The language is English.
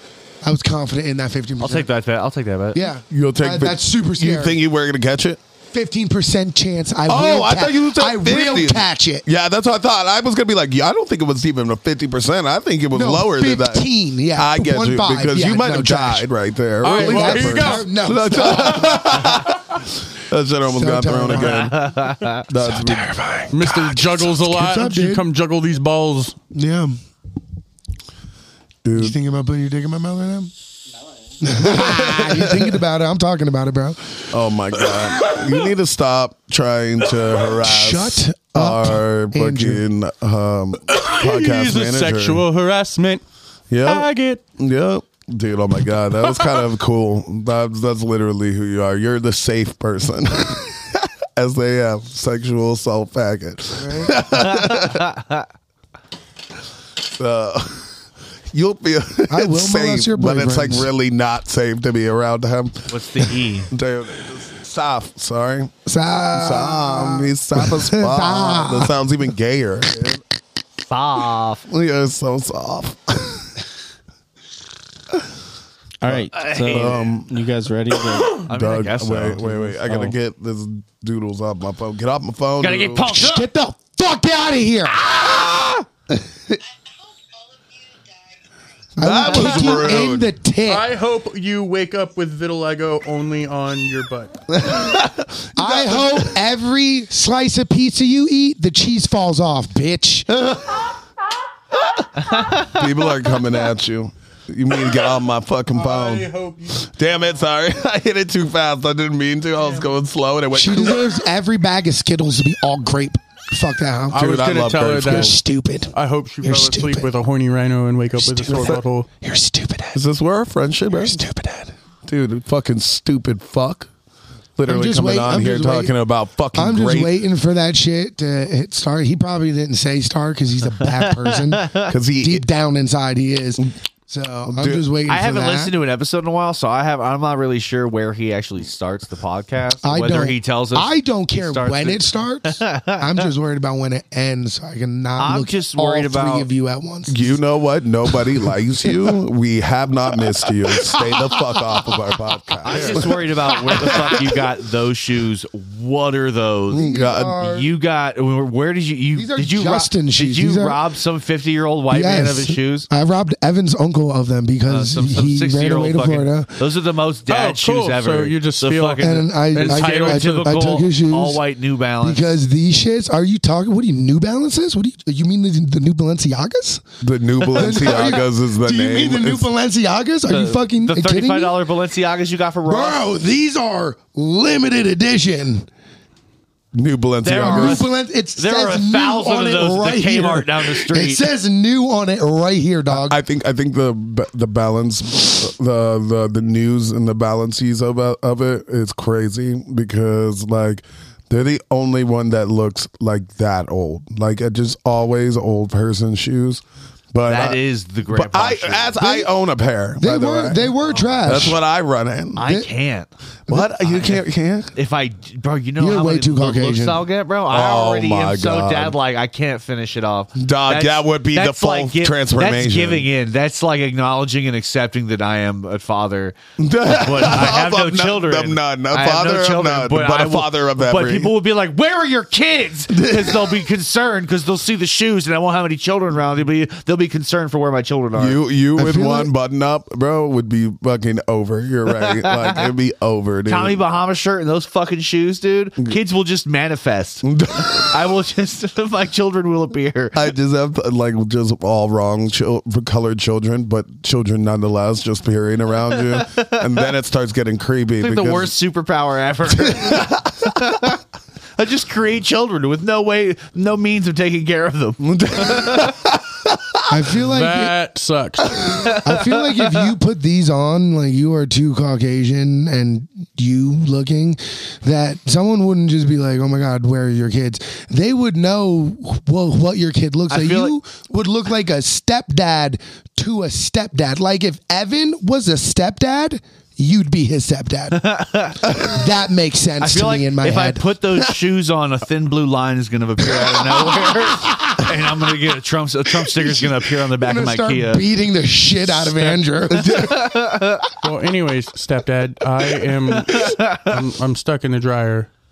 I was confident in that 15%. I'll take that bet. I'll take that bet. Yeah. You'll take. That- the- that's super scary. You think you were gonna catch it? 15% chance I Oh, will I ca- thought you said I will 50. catch it. Yeah, that's what I thought. I was gonna be like, yeah, I don't think it was even a fifty percent. I think it was No, lower than that. 15, yeah. I get One you five, because yeah, you might no, have trash. died right there. All right, Or well, that here you go. person. No. That's- that shit almost So got thrown terrifying. again. That's Terrifying. Mister juggles a lot. up, you dude. come juggle these balls. Yeah. You dude. thinking about putting your dick in my mouth right now? you thinking about it. I'm talking about it, bro. Oh my god! You need to stop trying to harass Shut up, our Andrew. fucking um, podcast He's a manager. sexual harassment. Oh. Yep. I get. Yep. Dude, oh my God. That was kind of cool. That, that's literally who you are. You're the safe person. As they have sexual assault package. so you'll be I will it's safe, molest your but it's like boyfriends. really not safe to be around him. What's the E? Dude, soft, sorry. Stop. Soft, he's soft as fuck. Soft. That sounds even gayer. dude. Off. You're so soft. All right, so um, you guys ready? To, I mean, I Doug, guess so. wait, wait, wait. I gotta Oh. get this doodles off my phone. Get off my phone. Gotta get doodles. pumped up. Get the fuck out of here. I That will was kick you rude. in the tip. I hope you wake up with vitiligo only on your butt. Um, I hope every slice of pizza you eat, the cheese falls off, bitch. People are coming at you. You mean get off my fucking I phone? hope you. Damn it! Sorry, I hit it too fast. I didn't mean to. I was going slow, and it went. She deserves every bag of Skittles to be all grape. Fuck that, huh? I was Dude, I gonna love tell her Burger You're that. stupid. I hope she You're fell asleep stupid. with a horny rhino and wake up with a sore Stupid. butthole. You're stupid. Is this where our friendship You're is? stupid. Ed. Dude, fucking stupid fuck. Literally just coming wait- on I'm here just wait- talking about fucking I'm just great waiting for that shit to hit star. He probably didn't say star because he's a bad person. because he. Deep down inside, he is. So I'm Dude, just waiting. I for haven't that. listened to an episode in a while, so I have. I'm not really sure where he actually starts the podcast. I whether don't, he tells us. I don't he care starts when it. it starts. I'm just worried about when it ends. So I cannot. I'm look just all worried three about- of you at once. You know what? Nobody likes you. We have not missed you. Stay the fuck off of our podcast. I'm just worried about where the fuck you got those shoes. What are those? God, You got where where did you you These are did you Justin rob, shoes. did you These are- rob some 50 year old white man of his shoes? Uh, I robbed Evan's uncle of them because Some, some he 60 ran year away old to fucking. Florida. Those are the most dad Oh, cool. shoes ever. So you just the feel- fucking And I, I, Entitled I, I, took, I took his shoes. all white New Balance. Because these shits, are you talking? What are you, New Balances? What do you, you mean the, the new Balenciagas? the new Balenciagas is the do you name. mean the new It's- Balenciagas? Are you fucking the kidding me? thirty-five dollar Balenciagas you got for Ross. Bro, these are limited edition. New There New are- Balenciaga. Balance- it there says are a new thousand on of it those at right the Kmart here. down the street. It says new on it right here, dog. I think I think the ba- the balance, the the the news and the balances of of it is crazy because like they're the only one that looks like that old. Like it just always old person shoes. But That I, is the But grandpa. I shoe. as I own a pair. they by the were way. they were trash. That's what I run in. I can't. what you can't can't. If I, bro, you know You're how way many too looks Caucasian. I'll get, bro. I Oh already my am so God. dad like I can't finish it off. Dog, that would be the that's full gi- transformation. That's giving in. That's like acknowledging and accepting that I am a father. But I have no Of none- children. of none. A I have no father of children, none, but I a father of But every. people will be like, "Where are your kids?" Because they'll be concerned because they'll see the shoes and I won't have any children around. They'll be they'll be concerned for where my children are. You you I with feel one like- button up, bro, would be fucking over. You're right. like it'd be over, dude. Tommy Bahama shirt and those fucking shoes, dude. Kids will just manifest. I will just my children will appear. I just have like just all wrong chil- colored children, but children nonetheless, just peering around you, and then it starts getting creepy. It's like the worst superpower ever. I just create children with no way, no means of taking care of them. I feel like That sucks. I feel like if you put these on, like you are too Caucasian and you looking, that someone wouldn't just be like, "Oh my God, where are your kids?" They would know well what your kid looks I like. feel You would look like a stepdad to a stepdad. Like if Evan was a stepdad. You'd be his stepdad. that makes I sense to feel like me in my if head. I put those shoes on, a thin blue line is going to appear out of nowhere, and I'm going to get a Trump a Trump sticker is going to appear on the I'm back of gonna my start Kia. beating the shit out of Andrew. well, anyways, stepdad, I am. I'm, I'm stuck in the dryer.